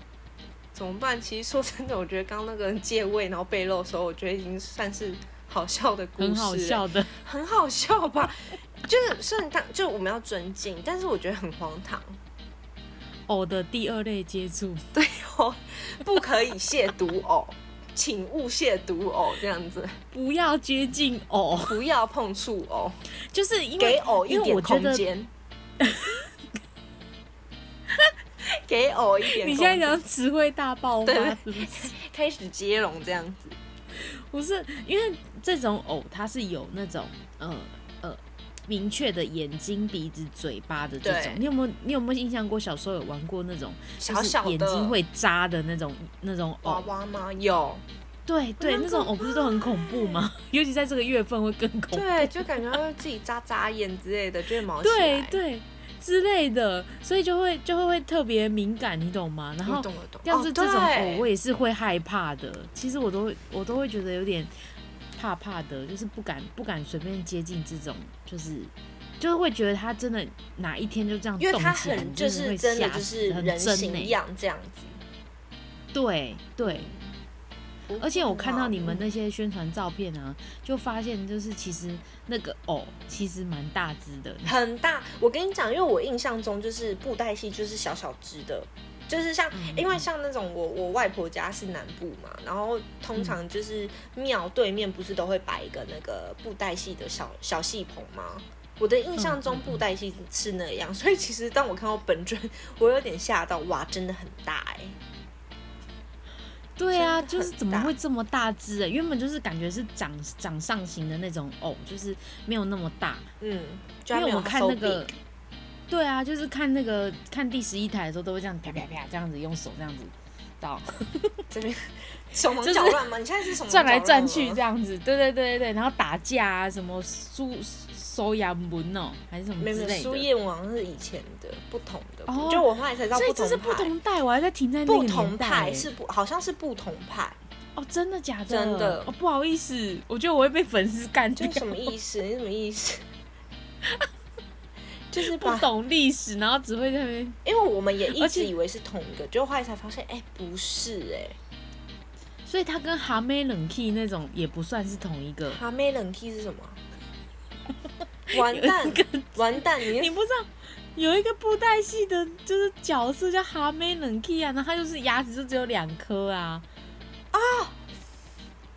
怎么办？其实说真的，我觉得刚刚那个借位然后被露的时候，我觉得已经算是好笑的故事了，欸很好笑的，很好笑吧？就是虽然当就我们要尊敬，但是我觉得很荒唐。偶的第二类接触，哦，不可以亵渎偶，请勿亵渎偶，这样子，不要接近偶，不要碰触偶，就是因给为偶一因为点我觉空得间。给偶一点空间，你现在讲词汇大爆发，对是不 是？开始接龙这样子，不是，因为这种偶它是有那种呃呃明确的眼睛、鼻子、嘴巴的这种对。你有没有你有没有印象过小时候有玩过那种小小就是的眼睛会哦扎的那种那种娃偶？娃吗？有，对对，那种偶不是都很恐怖吗？ 尤其在这个月份会更恐怖。对，就感觉会自己眨眨眼之类的，就会毛起对来。对。之类的，所以就会就会会特别敏感，你懂吗？然我后懂了懂。像是这种哦偶对，我也是会害怕的。其实我都会，我都会觉得有点怕怕的，就是不敢不敢随便接近这种，就是就是会觉得他真的哪一天就这样因为它动起来，很你就真的是会真的吓就是死，很人真欸形呢、样这样子。对对，不而且我过看到啊你们嗯那些宣传照片啊，就发现就是其实那个偶其实蛮大只的，很大。我跟你讲，因为我印象中就是布袋戏就是小小只的，就是像、嗯因为像那种我我外婆家是南部嘛，然后通常就是庙对面不是都会摆一个那个布袋戏的小小戏棚吗？我的印象中嗯嗯嗯布袋戏是那样，所以其实当我看到本尊，我有点吓到，哇，真的很大哎、对啊，就真的很是怎么大会这么大只、欸？原本就是感觉是掌掌上型的那种偶，就是没有那么大。嗯，就因还没为有我它看 so 那个 big，对啊，就是看那个看第十一台的时候，都会这样啪啪啪这样子用手这样子到嗯这边手忙就是脚乱吗？你现在是手忙转来脚转乱去吗这样子，对对对对对，然后打架啊，什么输收牙门哦，还是什么没有之没有，类苏的。叶王是以前的不同的，哦就我后来才知道所以这是不同派，同代，我还在停在那个不年同代派欸、是不好像是不同派，哦，真的假的？真的哦，不好意思，我觉得我会被粉丝干就掉是。什么意思？你什么 意思？就是不把，懂历史，然后只会在那边因为我们也一而直且以为是同一个，就后来才发现，哎、不是哎、所以他跟哈妹冷 key 那种也不算是同一个。哈妹冷 key 是 什么？完蛋，完蛋！你你不知道有一个布袋戏的，就是角色叫哈妹冷 key 啊，然后他就是牙齿就只有两颗啊。